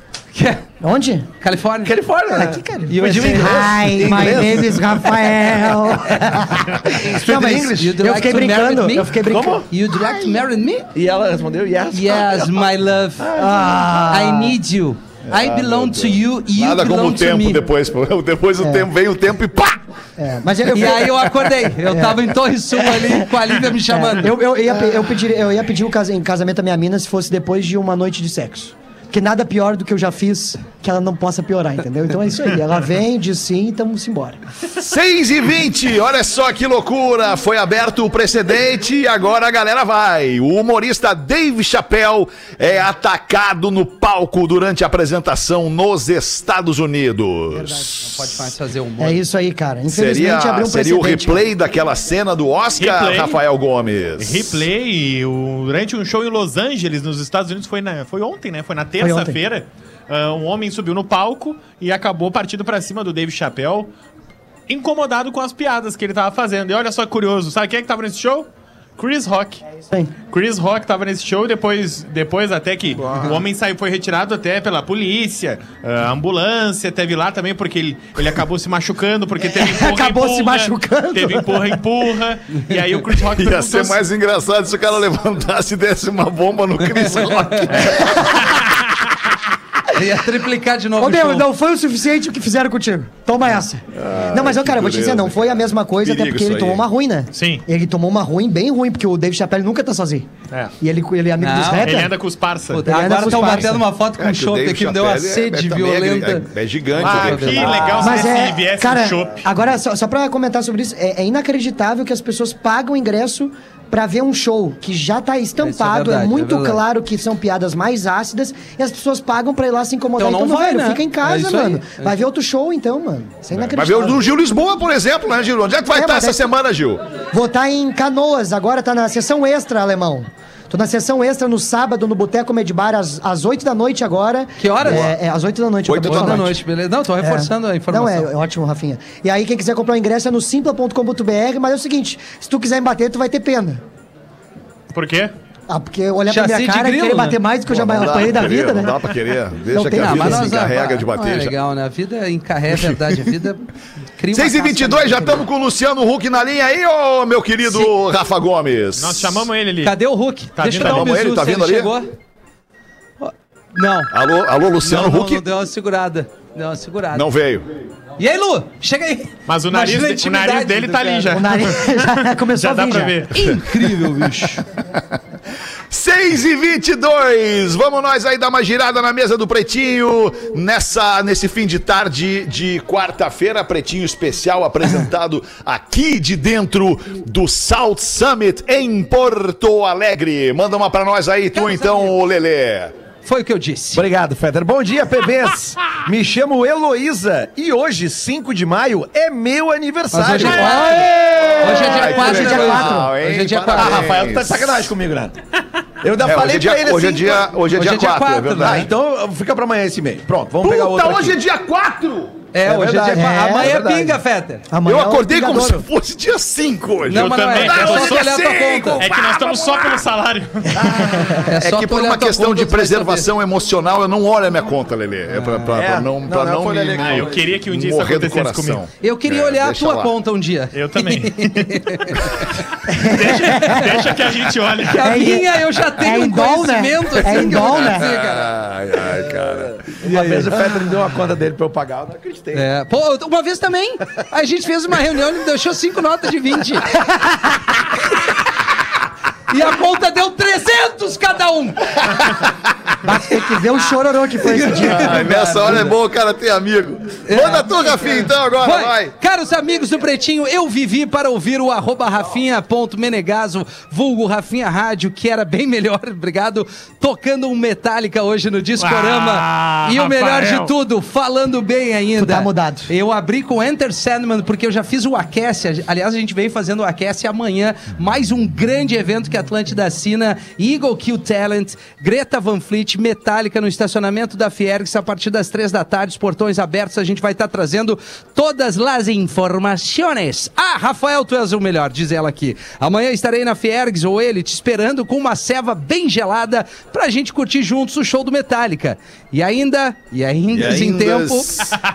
que é Onde? Califórnia. Califórnia, né? Aqui, Ah, cara. E eu Pediu em inglês. é. Hi, my Inglês? name is Rafael. Não, mas English. You'd eu like fiquei to marry brincando. me? Eu fiquei brincando. You'd like to marry me? E ela respondeu, yes. Yes, my love. I need you. Ah, I belong to you. You Nada belong como o to tempo me. depois. pô. Depois o tempo, vem o tempo e pá! É, mas eu, eu, E aí eu acordei. Eu tava em Torre Sul ali com a Lívia me chamando. É. eu, eu ia, Ah. pe- eu, pedir, eu ia pedir o casa- em casamento da minha mina se fosse depois de uma noite de sexo. Porque nada pior do que eu já fiz que ela não possa piorar, entendeu? Então é isso aí. Ela vem, diz sim, então vamos embora. 6 e 20, olha só que loucura! Foi aberto o precedente e agora a galera vai. O humorista Dave Chappelle é atacado no palco durante a apresentação nos Estados Unidos. Pode mais fazer um É isso aí, cara. Seria, Infelizmente abriu um seria o precedente. replay daquela cena do Oscar, Replay. Rafael Gomes. Replay, o- durante um show em Los Angeles, nos Estados Unidos, foi, na- foi ontem, né? Foi na terça-feira. ah, um homem subiu no palco e acabou partindo pra cima do Dave Chappelle, incomodado com as piadas que ele tava fazendo. E olha só que curioso, sabe quem é que tava nesse show? Chris Rock. Sim. Chris Rock tava nesse show e depois, depois até que o homem saiu, foi retirado até pela polícia, a ambulância, teve lá também, porque ele, ele acabou se machucando, porque teve empurra, acabou se empurra, machucando. Teve empurra, empurra. E aí o Chris Rock Ia ser perguntou mais engraçado se o cara levantasse e desse uma bomba no Chris Rock. Ia triplicar de novo. Ô, o meu, show. não foi o suficiente o que fizeram contigo. Toma essa. não, mas, ó, cara, eu vou te dizer, dureza, não foi a mesma coisa, até Ah, Perigo porque isso ele aí, tomou hein? uma ruim, né? Sim. Ele tomou uma ruim, bem ruim, porque o Dave Chappelle nunca tá sozinho. É. E ele, ele é amigo Não, dos Ele rappers. anda com os parça. Puta, Ele anda agora com os estão parça. batendo uma foto com É o que o chopp Dave aqui, me deu uma Chappelle é- é sede também agri- violenta. É gigante. Ah, o que Dave legal Mas se é, esse viesse cara, um chopp. agora só, só pra comentar sobre isso, é, é inacreditável que as pessoas pagam ingresso pra ver um show que já tá estampado, é, verdade, é muito verdade. claro que são piadas mais ácidas e as pessoas pagam pra ir lá se incomodar. Então Então, não vai, velho, né? fica em É casa, isso mano. aí. Vai ver outro show então, mano. Isso é Vai ver inacreditável. o do Gil Lisboa, por exemplo, né, Gil? Onde é que vai É, estar mas essa é- semana, Gil? Vou estar em Canoas, agora tá na sessão extra, alemão. Tô na sessão extra no sábado, no Boteco Medibar, às, às 8 da noite agora. Que horas? É, é às 8 da noite. eu Oito acabei Boa de da falar. noite, beleza? Não, tô É. reforçando a informação. Não, é, é ótimo, Rafinha. E aí, quem quiser comprar o ingresso é no simpla.com.br, mas é o seguinte, se tu quiser me bater, tu vai ter pena. Por quê? Ah, porque olhar pra Chassi de minha cara e grilo, querer né? bater mais do que eu já Não dá apanhei pra da querer, vida, né? Não dá pra querer. Deixa tem que a nada. vida Mas se nós- encarrega de não é bater. já. legal, né? A vida encarrega, é verdade. A vida cria uma 6 e 22 casca, já né? estamos com o Luciano Huck na linha aí, ô meu querido Rafa Gomes. Nós chamamos ele ali. Cadê o Hulk? Tá Deixa eu vindo dar um ali? bisu, Ele tá se vindo ele ali? chegou. Ó, Não. Alô, alô, Luciano Não, não, Huck? não, deu uma segurada. Deu uma segurada. Não veio. E aí, Lu? Chega aí. Mas o nariz, Imagina a de- o nariz intimidade dele do tá ali cara. já. O nariz já começou Já a dá vir pra já. ver. Incrível, bicho. 6 e 22 Vamos nós aí dar uma girada na mesa do Pretinho. Nessa, nesse fim de tarde de quarta-feira, Pretinho Especial apresentado aqui de dentro do South Summit em Porto Alegre. Manda uma pra nós aí, tu então, ô Lelê. Foi o que eu disse. Obrigado, Fetter. Bom dia, PBs. Me chamo Heloísa e hoje, 5 de maio, é meu Mas hoje aniversário. é Aê! Hoje é Ai, dia que 4, legal, hein? Hoje é dia Parabéns. 4. Ah, Rafael, tu tá de sacanagem comigo, né? Eu ainda É, falei hoje é dia, pra ele hoje é assim, dia, hoje é hoje dia é dia 4, é quatro, verdade. é Ah, então fica pra amanhã esse e-mail. Pronto, vamos pegar outro aqui. dia 4! É, É hoje é verdade. dia 4. É, Amanhã é é verdade. pinga, Feta. Amanhã eu é o acordei como se Vingadouro. fosse dia 5 hoje. Não, mas não é. também, É eu só sou tu olhar tua assim, conta. É que nós estamos só pelo salário. É É só que tu por olhar uma tua questão conta, de tu vai saber. preservação emocional, eu não olho a minha conta, Lelê. É pra, pra, pra É. não, Não, pra não, não, foi me- legal. me Ah, eu queria que um dia isso morrer do acontecesse coração. comigo. Eu queria É, olhar a deixa tua lá. conta um dia. Eu também. deixa, deixa que a gente olhe. Que a É em- minha eu já tenho em um dom, né? conhecimento. É assim, em que eu vou dom, né? dizer, cara. Ai, ai, cara. Uma vez o Fetter me deu uma conta dele pra eu pagar, eu não acreditei. É, pô, uma vez também, a gente fez uma reunião, ele me deixou cinco notas de 20. E a conta deu 300 cada um. Tem que ver o chororô que foi esse dia. Ai, nessa hora é bom o cara ter amigo. Manda a tua, Rafinha, então, agora, Vai. vai. Caros amigos do Pretinho, eu vivi para ouvir o arroba rafinha.menegaso, vulgo Rafinha Rádio, que era bem melhor, obrigado, tocando um Metallica hoje no Discorama. Ah, e o melhor Rafael. de tudo, falando bem ainda. Tu tá mudado. Eu abri com Enter Sandman, porque eu já fiz o Aquece. Aliás, a gente veio fazendo o Aquece amanhã. Mais um grande evento que a Atlântida assina. Eagle Kill Talent, Greta Van Fleet, noite metálica no estacionamento da Fiergs a partir das três da tarde, os portões abertos, a gente vai estar trazendo todas as informações. Ah, Rafael, tu és o melhor, diz ela aqui. Amanhã estarei na Fiergs ou ele te esperando com uma ceva bem gelada pra gente curtir juntos o show do Metallica. E ainda, e ainda, E em ainda- tempo,